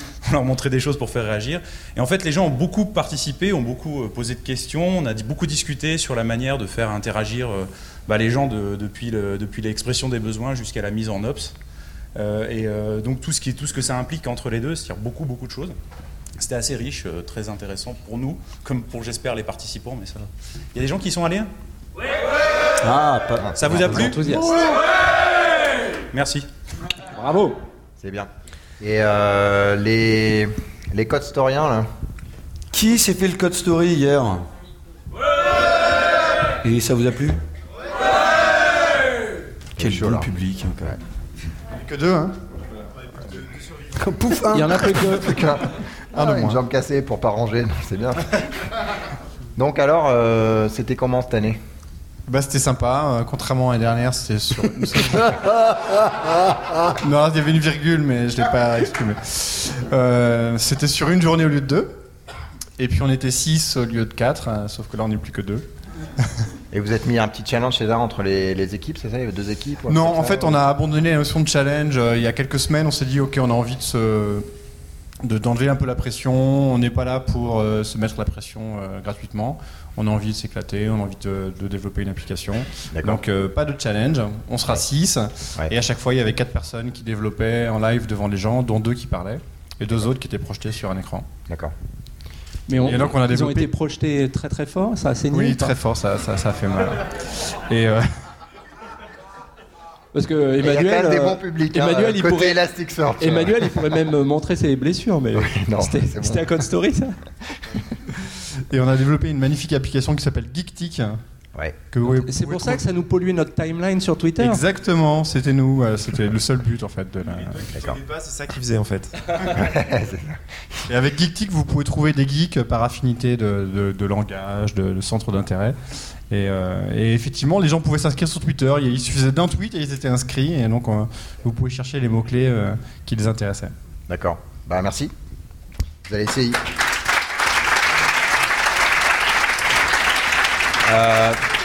leur montrait des choses pour faire réagir. Et en fait, les gens ont beaucoup participé, ont beaucoup euh, posé de questions. On a dit- beaucoup discuté sur la manière de faire interagir euh, bah, les gens de- depuis, le- depuis l'expression des besoins jusqu'à la mise en ops. Euh, et euh, donc tout ce, qui, tout ce que ça implique entre les deux, c'est-à-dire beaucoup, beaucoup de choses. C'était assez riche, euh, très intéressant pour nous, comme pour j'espère les participants. Mais ça, il y a des gens qui sont allés. hein? Ah, pas- Ça vous a plu? Enthousiaste. Merci. Bravo. C'est bien. Et euh, les, les codes storiens, là Qui s'est fait le code story hier? Et ça vous a plu? Quel chaud, bon là. public. hein, quand même. Que deux, hein Pouf, un. Il y en a plus que. Ah, de une moins. jambe cassée pour pas ranger, c'est bien. Donc alors, euh, c'était comment cette année? Bah c'était sympa, euh, contrairement à l'année dernière, c'était sur... non, il y avait une virgule, mais je l'ai pas exprimé. Euh, c'était sur une journée au lieu de deux. Et puis on était six au lieu de quatre, euh, sauf que là on n'est plus que deux. Et vous êtes mis un petit challenge chez entre les, les équipes, c'est ça? Il y avait deux équipes ou Non, en ça, fait, on a abandonné la notion de challenge. il y a quelques semaines, on s'est dit, ok, on a envie de se de- d'enlever un peu la pression. On n'est pas là pour se mettre la pression gratuitement. On a envie de s'éclater, on a envie de, de développer une application. Donc euh, pas de challenge. On sera 6 Ouais. et à chaque fois il y avait quatre personnes qui développaient en live devant les gens, dont deux qui parlaient et deux autres qui étaient projetés sur un écran. D'accord. Mais on, Et donc, on a ils ont développé- été projetés très très fort, ça a saigné. Oui, très fort, ça, ça, ça a fait mal. Et euh, Parce que Il a quand Emmanuel, euh, bons publics. hein, Emmanuel, il côté pourrait- Elasticsearch. Emmanuel, il pourrait même euh, montrer ses blessures, mais bon. c'était un code story ça. et on a développé une magnifique application qui s'appelle GeekTick. Ouais. C'est pour ça que ça nous polluait notre timeline sur Twitter. Exactement, c'était nous, euh, c'était le seul but en fait de la. C'est ça qu'il faisait en fait. Et avec GeekTick, vous pouvez trouver des geeks par affinité de, de- de langage, de, de centre d'intérêt. Et, euh, et effectivement, les gens pouvaient s'inscrire sur Twitter. Il il suffisait d'un tweet et ils étaient inscrits. Et donc, euh, vous pouvez chercher les mots-clés euh, qui les intéressaient. D'accord. Bah merci. Vous allez essayer. Euh,